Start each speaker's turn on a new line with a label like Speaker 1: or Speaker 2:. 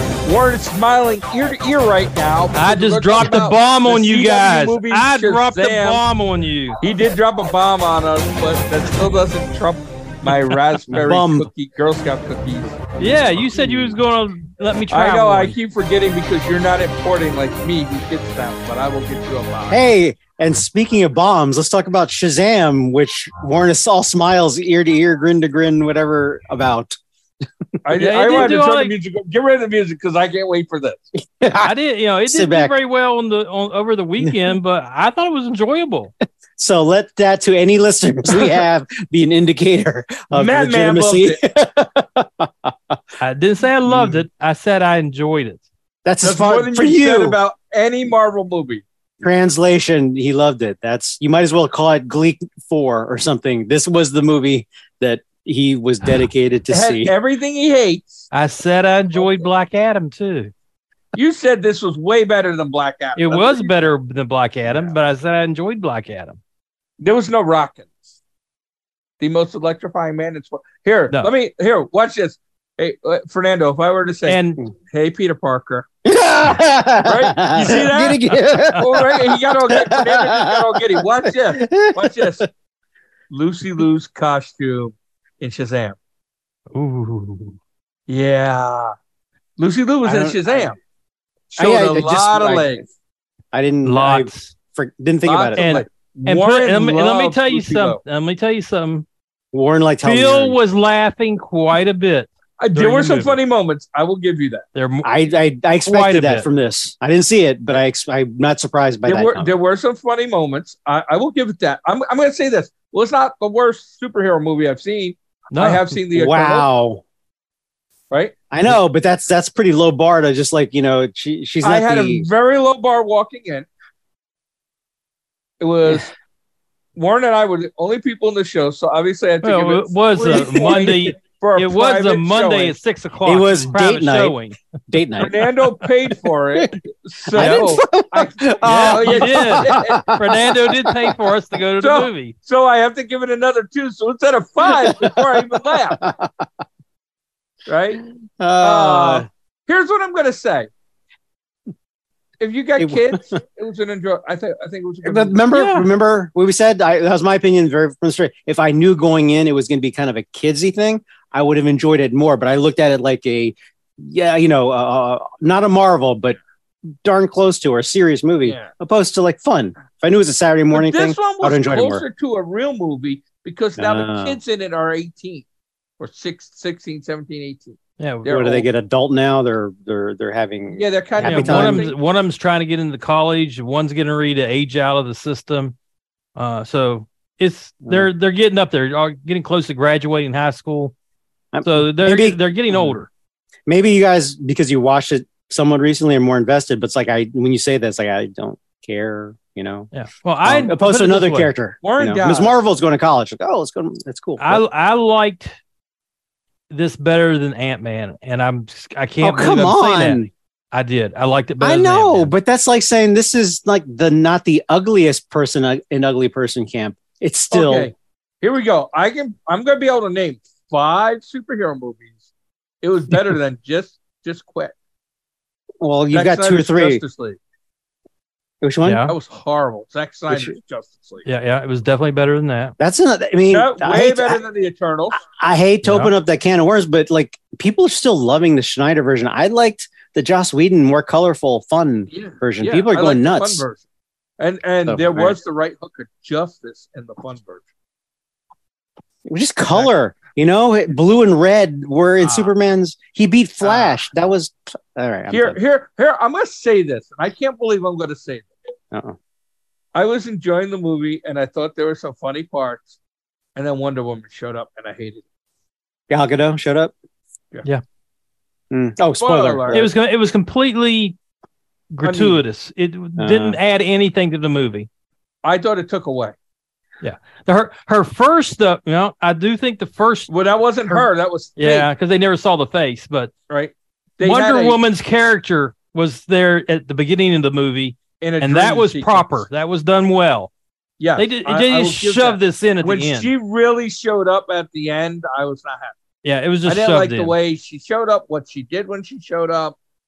Speaker 1: Warren is smiling ear to ear right now.
Speaker 2: I just dropped the bomb on you guys. I dropped the bomb on you.
Speaker 1: He did drop a bomb on us, but that still doesn't trump my raspberry
Speaker 3: Bum.
Speaker 1: cookie, Girl Scout cookies.
Speaker 2: Yeah, you said you was gonna let me try.
Speaker 1: I know, I
Speaker 2: one.
Speaker 1: keep forgetting because you're not importing like me who gets them, but I will get you a bomb.
Speaker 3: Hey, and speaking of bombs, let's talk about Shazam, which Warren is all smiles, ear to ear, grin to grin, whatever about.
Speaker 1: I,
Speaker 2: Yeah, it
Speaker 1: I
Speaker 2: didn't
Speaker 1: wanted to
Speaker 2: do
Speaker 1: turn
Speaker 2: all
Speaker 1: the
Speaker 2: like-
Speaker 1: music. Get rid of the music because I can't wait for this.
Speaker 2: I did, you know, it
Speaker 3: Sit
Speaker 2: didn't do
Speaker 3: back.
Speaker 2: very well on the on over the weekend, but I thought it was enjoyable.
Speaker 3: So let that to any listeners we have be an indicator of
Speaker 1: Madman
Speaker 3: legitimacy.
Speaker 1: loves
Speaker 2: I didn't say I loved it. I said I enjoyed it.
Speaker 3: That's as
Speaker 1: That's more
Speaker 3: far
Speaker 1: than
Speaker 3: for
Speaker 1: you said
Speaker 3: you.
Speaker 1: about any Marvel movie.
Speaker 3: Translation, he loved it. That's you might as well call it Gleek Four or something. This was the movie that he was dedicated to
Speaker 1: It had
Speaker 3: see.
Speaker 1: everything he hates.
Speaker 2: I said I enjoyed Black Adam too.
Speaker 1: You said this was way better than Black Adam.
Speaker 2: It
Speaker 1: That's
Speaker 2: was
Speaker 1: what you-
Speaker 2: better than Black Adam, but I said I enjoyed Black Adam.
Speaker 1: There was no rockets. The most electrifying man. It's here.
Speaker 2: No.
Speaker 1: Let me here. Watch this. Hey, uh, Fernando. If I were to say,
Speaker 2: And
Speaker 1: "Hey, Peter Parker,"
Speaker 3: right?
Speaker 1: You see that? oh, right, he got all giddy. Fernando just got all giddy. Watch this. Watch this. Lucy Lou's costume in Shazam.
Speaker 2: ooh,
Speaker 1: Yeah. Lucy Lou was
Speaker 3: I
Speaker 1: in
Speaker 3: don't-
Speaker 1: Shazam.
Speaker 3: I-
Speaker 1: Showed
Speaker 3: I-
Speaker 1: a
Speaker 3: I just-
Speaker 1: lot of
Speaker 3: I-
Speaker 1: legs.
Speaker 3: I didn't. I
Speaker 2: lots.
Speaker 3: for, didn't think
Speaker 1: Lots
Speaker 3: about it.
Speaker 1: of
Speaker 2: And-
Speaker 1: legs.
Speaker 2: And, put,
Speaker 1: Warren
Speaker 2: and let me- let me
Speaker 1: loves
Speaker 2: tell you
Speaker 1: Lucy Lou.
Speaker 2: something. Let me tell you something.
Speaker 3: Warren liked how
Speaker 2: Bill was laughing quite a bit.
Speaker 1: Uh, There
Speaker 2: during
Speaker 1: were
Speaker 2: the
Speaker 1: some
Speaker 2: movie.
Speaker 1: funny moments. I will give you that.
Speaker 2: There,
Speaker 3: I, I I
Speaker 2: Quite a
Speaker 3: expected that
Speaker 2: bit.
Speaker 3: from this. I didn't see it, but I ex- I'm not surprised by
Speaker 1: There
Speaker 3: that.
Speaker 1: were
Speaker 3: comment.
Speaker 1: there were some funny moments. I, I will give it that. I'm I'm going to say this. Well, it's not the worst superhero movie I've seen.
Speaker 2: no,
Speaker 1: I have seen the Eternals,
Speaker 3: wow,
Speaker 1: right?
Speaker 3: I know, but that's that's pretty low bar to just like you know she she's
Speaker 1: I
Speaker 3: not
Speaker 1: had
Speaker 3: the
Speaker 1: a very low bar walking in. It was Warren and I were the only people in the show, so obviously I had to
Speaker 2: Well,
Speaker 1: give
Speaker 2: it was
Speaker 1: three
Speaker 2: a
Speaker 1: points
Speaker 2: Monday.
Speaker 1: For a
Speaker 2: It was a
Speaker 1: private
Speaker 2: Monday
Speaker 1: showing.
Speaker 2: at six o'clock.
Speaker 3: It was
Speaker 2: private
Speaker 3: date night.
Speaker 2: showing.
Speaker 3: date night.
Speaker 1: Fernando paid for it. So
Speaker 3: I didn't-
Speaker 1: I- Oh.
Speaker 2: Yeah, you
Speaker 1: yeah.
Speaker 3: Uh,
Speaker 2: Fernando did pay for us to go to the
Speaker 1: So-
Speaker 2: movie.
Speaker 1: so I have to give it another two. So it's at a five before I even laugh. Right?
Speaker 3: Uh,
Speaker 1: Uh, here's what I'm gonna say. If you got
Speaker 3: It w-
Speaker 1: kids, it was an enjoy. I think I think it was a good movie.
Speaker 3: remember,
Speaker 2: Yeah.
Speaker 3: remember what we said. I, that was my opinion. Very from the straight. If I knew going in, it was going to be kind of a kidsy thing, I would have enjoyed it more. But I looked at it like a, yeah, you know, uh, not a Marvel, but darn close to or a serious movie,
Speaker 1: Yeah.
Speaker 3: opposed to like fun. If I knew it was a Saturday morning
Speaker 1: But
Speaker 3: thing,
Speaker 1: this one
Speaker 3: I'd
Speaker 1: was
Speaker 3: enjoy it more.
Speaker 1: closer to a real movie because now the
Speaker 3: Oh.
Speaker 1: kids in it are 18 or six, 16, 17, 18.
Speaker 2: Yeah,
Speaker 1: They're
Speaker 3: what do they
Speaker 1: old.
Speaker 3: get? Adult now? They're they're they're having.
Speaker 1: Yeah, they're kind
Speaker 3: Happy
Speaker 2: yeah,
Speaker 1: of
Speaker 2: one of
Speaker 3: time.
Speaker 2: them's one of them's trying to get into college. One's getting ready to age out of the system. Uh, so it's
Speaker 3: Hmm.
Speaker 2: they're they're getting up there, are getting close to graduating high school.
Speaker 3: I'm-
Speaker 2: So they're
Speaker 3: maybe-
Speaker 2: they're getting older.
Speaker 3: Maybe you guys because you watched it somewhat recently are more invested. But it's like I when you say that, it's like I don't care. You know,
Speaker 2: Yeah. Well, I
Speaker 3: um, opposed
Speaker 2: put
Speaker 3: to
Speaker 2: it this
Speaker 3: another
Speaker 2: way.
Speaker 3: character.
Speaker 1: Warren
Speaker 3: you know? Miss
Speaker 1: died.
Speaker 3: Marvel's going to college. Like, oh, let's go. That's cool.
Speaker 2: I I liked this better than Ant Man, and I'm just- I
Speaker 3: oh,
Speaker 2: can't believe
Speaker 3: come
Speaker 2: I'm saying that.
Speaker 3: on.
Speaker 2: I did. I liked it better.
Speaker 3: I
Speaker 2: than
Speaker 3: know,
Speaker 2: Ant-Man.
Speaker 3: but that's like saying this is like the not the ugliest person uh, in ugly person camp. It's still
Speaker 1: Okay. Here we go. I can I'm gonna be able to name five superhero movies. It was better than just just quit.
Speaker 3: well, you've
Speaker 1: Zack
Speaker 3: got two or
Speaker 1: Snyder's
Speaker 3: three.
Speaker 1: Justice League.
Speaker 3: Which one?
Speaker 2: Yeah.
Speaker 1: That was horrible. Zack Snyder's
Speaker 3: Which-
Speaker 1: Justice League.
Speaker 2: yeah, yeah, it was definitely better than that.
Speaker 3: That's another. I mean,
Speaker 1: No,
Speaker 3: I
Speaker 1: way
Speaker 3: hate-
Speaker 1: better than the Eternals.
Speaker 3: I hate to
Speaker 2: Yeah.
Speaker 3: open up that can of worms, but like people are still loving the Schneider version. I liked the Joss Whedon more colorful, fun
Speaker 1: Yeah.
Speaker 3: version. people are
Speaker 1: I
Speaker 3: going
Speaker 1: like the
Speaker 3: nuts.
Speaker 1: fun version. And and
Speaker 3: So,
Speaker 1: there
Speaker 3: all right.
Speaker 1: was the right hook of justice in the fun version.
Speaker 3: Just color, you know, blue and red were in
Speaker 1: Ah.
Speaker 3: Superman's. He beat Flash. that was all right. I'm
Speaker 1: here,
Speaker 3: done.
Speaker 1: here, here. I'm going to say this, and I can't believe I'm going to say this.
Speaker 3: Uh-oh.
Speaker 1: I was enjoying the movie, and I thought there were some funny parts, and then Wonder Woman showed up, and I hated it.
Speaker 3: Gal Gadot showed up.
Speaker 1: Yeah.
Speaker 2: Yeah.
Speaker 3: Mm. Oh,
Speaker 1: Spoiler
Speaker 3: spoiler!
Speaker 1: alert.
Speaker 2: It was it was completely gratuitous. It didn't
Speaker 1: Uh.
Speaker 2: add anything to the movie.
Speaker 1: I thought it took away.
Speaker 2: Her her first though, you know, I do think the first
Speaker 1: Well, that wasn't her. That was Fate,
Speaker 2: yeah, because they never saw the face, but
Speaker 1: right. They
Speaker 2: Wonder
Speaker 1: had a-
Speaker 2: Woman's character was there at the beginning of the movie,
Speaker 1: in a
Speaker 2: and that
Speaker 1: dream
Speaker 2: was
Speaker 1: sequence.
Speaker 2: proper. That was done well.
Speaker 1: Yeah.
Speaker 2: They did.
Speaker 1: I-
Speaker 2: they
Speaker 1: I will
Speaker 2: just
Speaker 1: give
Speaker 2: shoved this in at
Speaker 1: when
Speaker 2: the end.
Speaker 1: she really showed up at the end, I was not happy.
Speaker 2: yeah, it was just
Speaker 1: I didn't
Speaker 2: shoved
Speaker 1: like
Speaker 2: in.
Speaker 1: the way she showed up, what she did when she showed up.